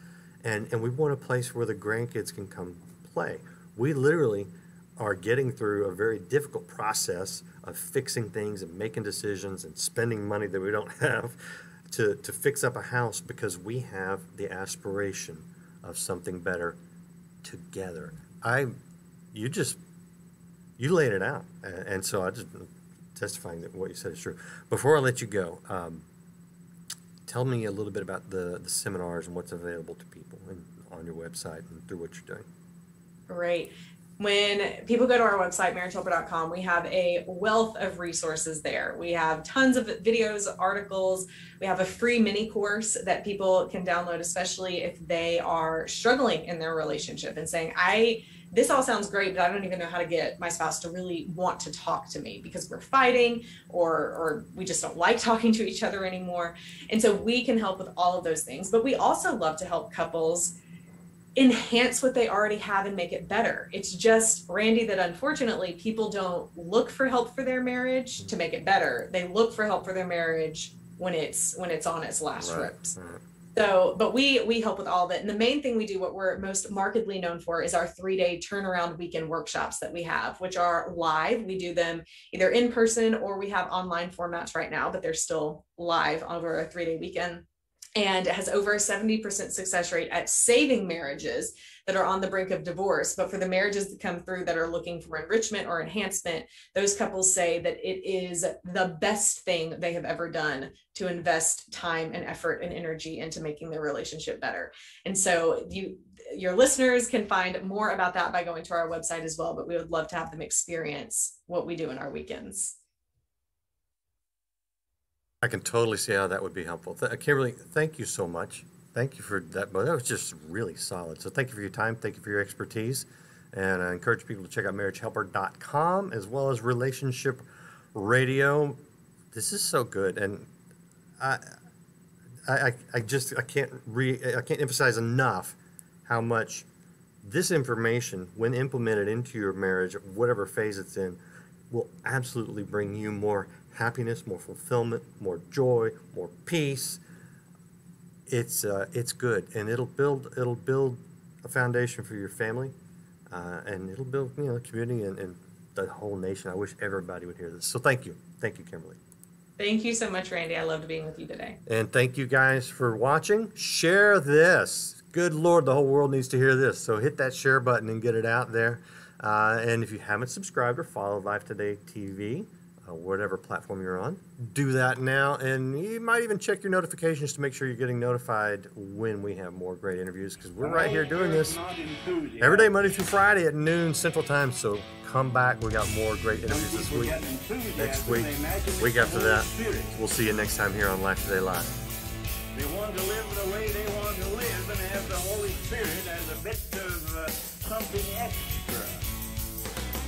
And, and we want a place where the grandkids can come play. We literally are getting through a very difficult process of fixing things and making decisions and spending money that we don't have to, to fix up a house because we have the aspiration of something better together. I, you just, you laid it out, and so I just testifying that what you said is true. Before I let you go, um, tell me a little bit about the the seminars and what's available to people and on your website and through what you're doing. Great when people go to our website, marriagehelper.com, we have a wealth of resources there. We have tons of videos, articles. We have a free mini course that people can download, especially if they are struggling in their relationship and saying, I, this all sounds great, but I don't even know how to get my spouse to really want to talk to me because we're fighting or, or we just don't like talking to each other anymore. And so we can help with all of those things. But we also love to help couples enhance what they already have and make it better. It's just, Randy, that unfortunately people don't look for help for their marriage to make it better. They look for help for their marriage when it's when it's on its last right. ropes. So, but we we help with all of it. And the main thing we do, what we're most markedly known for, is our three day turnaround weekend workshops that we have, which are live. We do them either in person or we have online formats right now, but they're still live over a three day weekend and it has over a 70% success rate at saving marriages that are on the brink of divorce. But for the marriages that come through that are looking for enrichment or enhancement, those couples say that it is the best thing they have ever done to invest time and effort and energy into making their relationship better. And so you your listeners can find more about that by going to our website as well, but we would love to have them experience what we do in our weekends. I can totally see how that would be helpful. Th- uh, Kimberly, thank you so much. Thank you for that. That was just really solid. So thank you for your time. Thank you for your expertise. And I encourage people to check out marriagehelper.com as well as Relationship Radio. This is so good. And I, I, I just I can't re I can't emphasize enough how much this information, when implemented into your marriage, whatever phase it's in, will absolutely bring you more happiness, more fulfillment, more joy, more peace. It's uh, it's good, and it'll build it'll build a foundation for your family, uh, and it'll build you know community and, and the whole nation. I wish everybody would hear this. So thank you, thank you, Kimberly. Thank you so much, Randy. I loved being with you today. And thank you guys for watching. Share this. Good Lord, the whole world needs to hear this. So hit that share button and get it out there. Uh, and if you haven't subscribed or followed Life Today TV, whatever platform you're on, do that now. And you might even check your notifications to make sure you're getting notified when we have more great interviews because we're right here doing this every day, Monday through Friday at noon Central Time. So come back. We got more great interviews this week, next week, week after that. We'll see you next time here on Life Today Live. They want to live the way they want to live and have the Holy Spirit as a bit of uh, something extra.